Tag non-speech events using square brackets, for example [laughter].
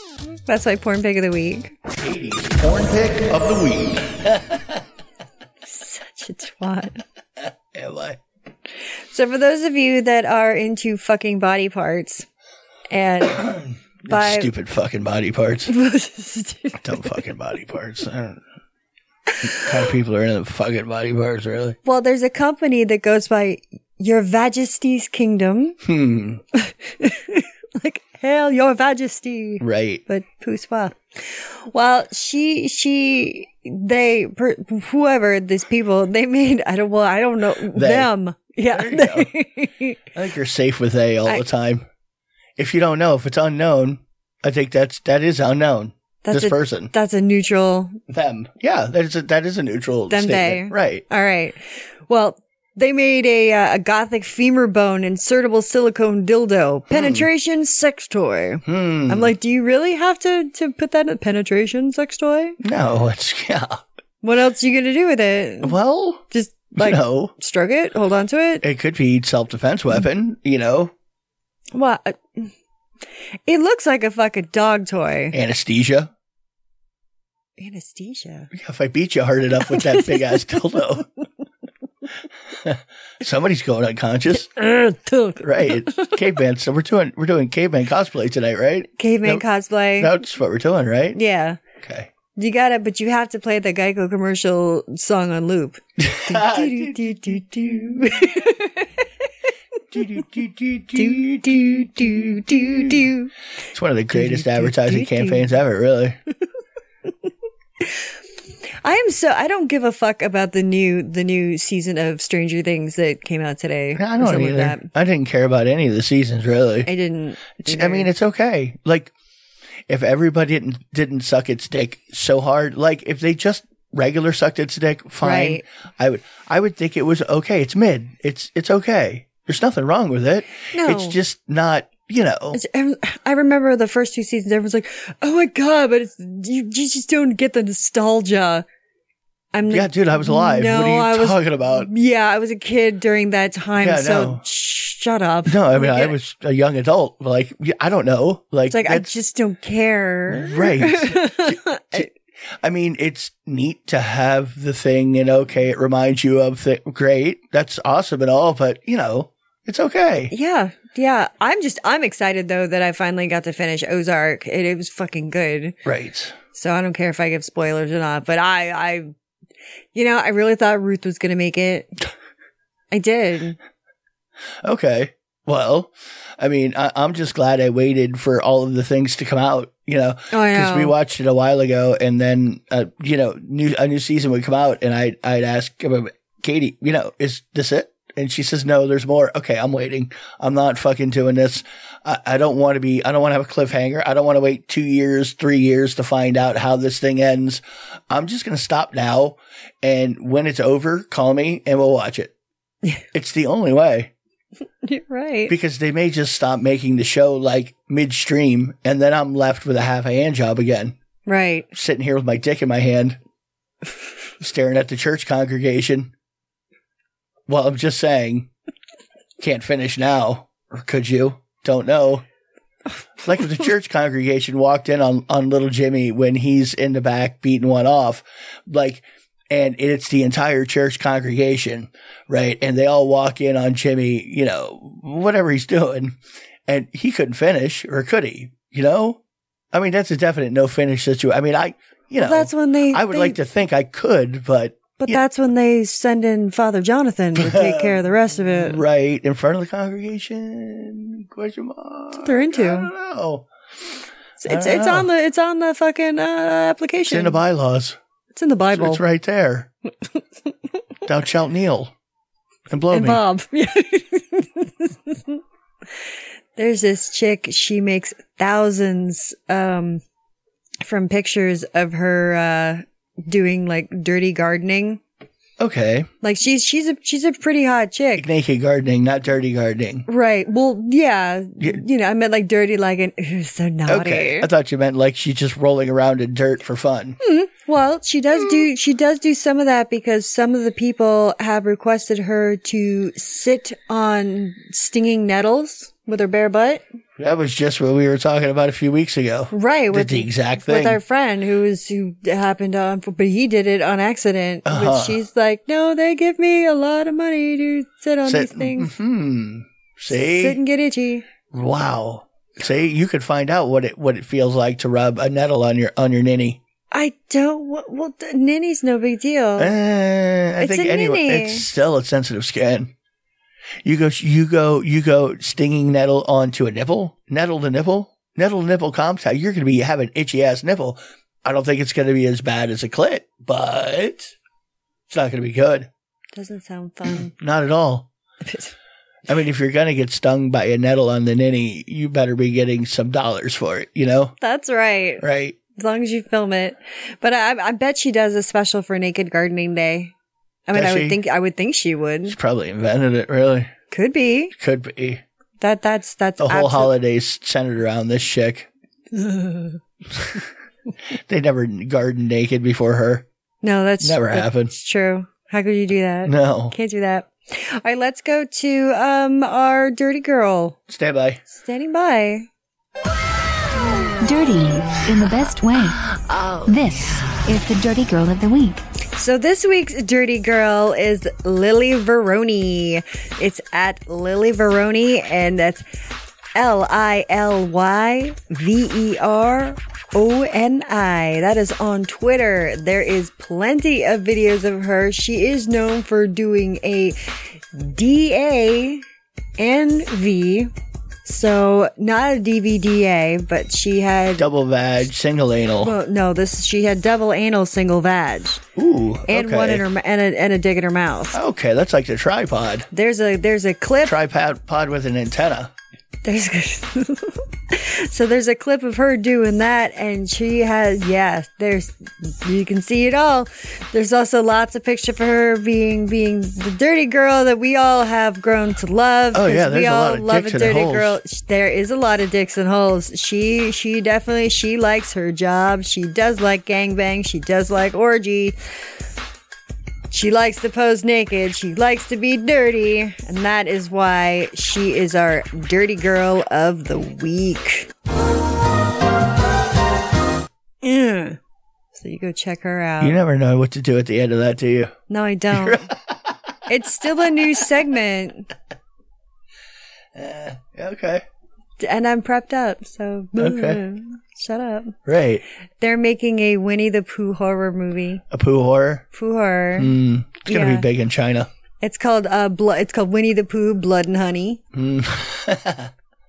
that's my porn pick of the week. Porn pick of the week. Such a twat. Am I? So for those of you that are into fucking body parts [coughs] and by Stupid fucking body parts. dumb fucking body parts. I don't [laughs] kind of people are into fucking body parts, really. [laughs] Well, there's a company that goes by Your Majesty's Kingdom. Hmm. [laughs] Like, hail Your Majesty. Right. But poussoir. Well, she, she, they, per, whoever these people, they made, I don't, well, I don't know, them. Yeah. I think you're safe with A all I- the time. If you don't know, if it's unknown, I think that's that is unknown. [laughs] That's this a- person, That's a neutral them. Yeah, that is a, that is a neutral Them statement. they. Right. All right. Well, they made a, uh, a gothic femur bone insertable silicone dildo penetration sex toy. Hmm. [laughs] I'm like, do you really have to to put that in penetration sex toy? No, it's yeah. What else you gonna do with it? Well, Just like you know, stroke it, hold on to it. it could be self defense weapon. You know, Well, uh, it looks like a fucking dog toy. anesthesia. Anesthesia. If I beat you hard enough with that big ass [laughs] dildo, somebody's going unconscious, right? Caveman. So we're doing we're doing caveman cosplay tonight, right? Caveman No, cosplay. That's what we're doing, right? Yeah. Okay. You gotta, but you have to play the Geico commercial song on [laughs] loop. Do, do, do, do, [laughs] do, do, do, do, do. It's one of the greatest advertising campaigns ever, [laughs] really. I am so I don't give a fuck about the new the new season of Stranger Things that came out today. I or don't something like either. that. I didn't care about any of the seasons, really. I didn't. It's- I mean, it's okay. Like, if everybody didn't didn't suck its dick so hard, like if they just regular sucked its dick, fine. Right. I would I would think it was okay. It's mid. It's it's okay. There's nothing wrong with it. No. It's just not. You know. It's- and I remember the first two seasons. Everyone's like, "Oh my god!" But it's you, you just don't get the nostalgia. I'm Yeah, dude, I was alive. No, what are I you was- talking about? yeah, I was a kid during that time. Yeah, so no. sh- shut up. [laughs] No, I mean, Like, I was a young adult. Like, yeah, I don't know. Like, It's like I that's- just don't care. Right. [laughs] [laughs] I mean, it's neat to have the thing and okay, it reminds you of th- great. That's awesome and all, but you know, it's okay. Yeah, yeah. I'm just I'm excited though that I finally got to finish Ozark. It, it was fucking good. Right. So I don't care if I give spoilers or not. But I I, you know, I really thought Ruth was gonna make it. [laughs] I did. Okay. Well, I mean, I- I'm just glad I waited for all of the things to come out, you know, Oh, I because know. we watched it a while ago and then, uh, you know, new, a new season would come out and I, I'd ask um, Katie, you know, is this it? And she says, no, there's more. Okay. I'm waiting. I'm not fucking doing this. I, I don't want to be, I don't want to have a cliffhanger. I don't want to wait two years, three years to find out how this thing ends. I'm just going to stop now. And when it's over, call me and we'll watch it. it's the only way [laughs] You're right. because they may just stop making the show like midstream and then I'm left with a half a hand job again, right. sitting here with my dick in my hand, staring at the church congregation. Well, I'm just saying, can't finish now, or could you? Don't know. Like if the church congregation walked in on, on little Jimmy when he's in the back beating one off, like, and it's the entire church congregation, right? And they all walk in on Jimmy, you know, whatever he's doing, and he couldn't finish, or could he? You know, I mean, that's a definite no finish situation. I mean, I, you know, that's when they. I would they- like to think I could, but But that's when they send in Father Jonathan to take care of the rest [laughs] of it. right in front of the congregation? Question mark. they're into. I don't know. It's it's, I don't it's know. on the it's on the fucking uh, Ah. It's application. in the bylaws. It's in the It's, Bible. it's right there. [laughs] Thou shalt kneel and blow and me. Bob. [laughs] There's this chick, she makes thousands um from pictures of her uh doing like dirty gardening. Okay, Like she's she's a she's a pretty hot chick. naked gardening, not dirty gardening. Right. Well, yeah. Yeah. You know, I meant like dirty like an [laughs] "Ooh, so naughty. Okay, I thought you meant like she's just rolling around in dirt for fun. Hmm. Well, she does do she does do some of that because some of the people have requested her to sit on stinging nettles with her bare butt. That was just what we were talking about a few weeks ago. Right, Did the exact with thing. our friend who was who happened on, but he did it on accident. Uh-huh. But she's like, no, they give me a lot of money to sit on Sit- these things, Hmm. See, sit and get itchy. wow. See, you could find out what it what it feels like to rub a nettle on your on your ninny. I don't. wa- Well, the ninny's no big deal. Uh, I Oh. It's think a anyway, mini. it's still a sensitive skin. You go, you go, you go stinging nettle onto a nipple, nettle to nipple, nettle to nipple contact. You're going to be having itchy ass nipple. I don't think it's going to be as bad as a clit, but it's not going to be good. Doesn't sound fun. [laughs] Not at all. I mean, if you're going to get stung by a nettle on the ninny, you better be getting some dollars for it, you know? That's right. Right. As long as you film it, but I, I bet she does a special for Naked Gardening Day. I mean, Does I would she? think I would think she would. She's probably invented it, really. Could be Could be. that. That's that's The whole absolute- holiday's centered around this [laughs] chick. they never gardened naked before her. No, that's Never that's happened. true. How could you do that? No. Can't do that. All right, let's go to um our dirty girl Stand by. standing by. Dirty in the best way. This is the Dirty Girl of the Week. So this week's dirty girl is Lily Veroni. It's at Lily Veroni, and that's L I L Y V E R O N I. That is on Twitter. There is plenty of videos of her. She is known for doing a D A N V. So not a DVDA, but she had Double vag, single anal. well, no, this she had double anal single vag Ooh. and okay. one in her m- and a, and a dig in her mouth. Okay, that's like the tripod. There's a there's a clip. Tripod pod with an antenna. There's [laughs] so there's a clip of her doing that, and she has yes. There's you can see it all. There's also lots of picture for her being being the dirty girl that we all have grown to love. Oh, yeah, 'cause there's we a all lot of love dicks a and dirty holes. girl. Sh- There is a lot of dicks and holes. She she definitely she likes her job. She does like gangbang. She does like orgy. She likes to pose naked. She likes to be dirty. And that is why she is our dirty girl of the week. Mm. So you go check her out. You never know what to do at the end of that, do you? no, I don't. it's still a new segment. Okay. And I'm prepped up. So Okay. shut up. Right. They're making a Winnie the Pooh horror movie. A poo horror. Pooh horror. Mm, it's gonna Yeah. be big in China. It's called uh, blo- It's called Winnie the Pooh Blood and Honey.